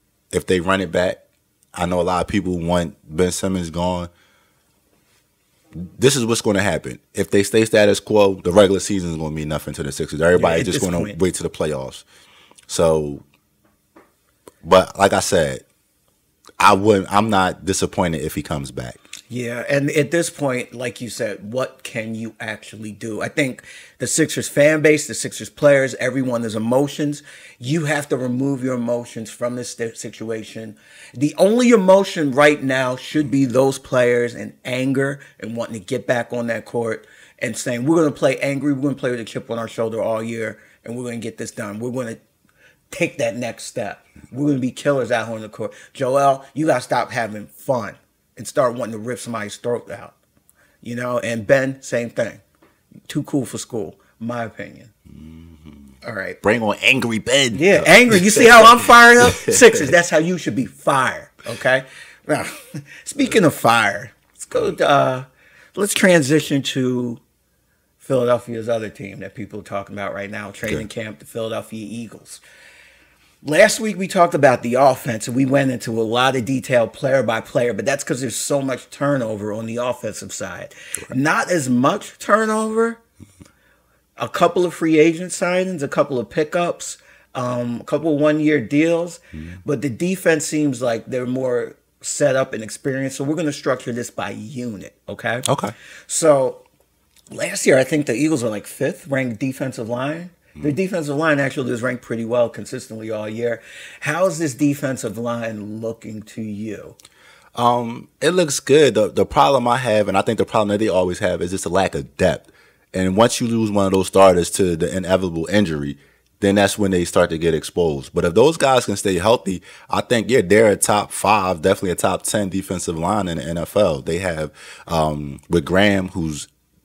if they run it back. I know a lot of people want Ben Simmons gone. this is what's going to happen. If they stay status quo, the regular season is going to mean nothing to the Sixers. Everybody's at just going to wait to the playoffs. So, but like I said, I wouldn't. I'm not disappointed if he comes back. Yeah, and at this point, like you said, what can you actually do? I think the Sixers fan base, the Sixers players, everyone has emotions. You have to remove your emotions from this situation. The only emotion right now should be those players and anger and wanting to get back on that court and saying, we're going to play angry, we're going to play with a chip on our shoulder all year, and we're going to get this done. We're going to take that next step. We're going to be killers out here on the court. Joel, you got to stop having fun and start wanting to rip somebody's throat out. You know, and Ben, same thing. Too cool for school, my opinion. All right. Bring on angry Ben. Yeah, angry. You see how I'm fired up? Sixers, that's how you should be fired. Okay? Now, speaking of fire, let's go to, uh, let's transition to Philadelphia's other team that people are talking about right now, training camp, the Philadelphia Eagles. Last week we talked about the offense and we went into a lot of detail player by player, but that's because there's so much turnover on the offensive side. Not as much turnover. A couple of free agent signings, a couple of pickups, um, a couple one year deals, but the defense seems like they're more set up and experienced. So we're going to structure this by unit, okay? Okay. So last year, I think the Eagles were like fifth ranked defensive line. Their defensive line actually is ranked pretty well consistently all year. How's this defensive line looking to you? Um, it looks good. The the problem I have, and I think the problem that they always have, is just a lack of depth. And once you lose one of those starters to the inevitable injury, then that's when they start to get exposed. But if those guys can stay healthy, I think yeah, they're a top five, definitely a top ten defensive line in the NFL. They have um, with Graham, who's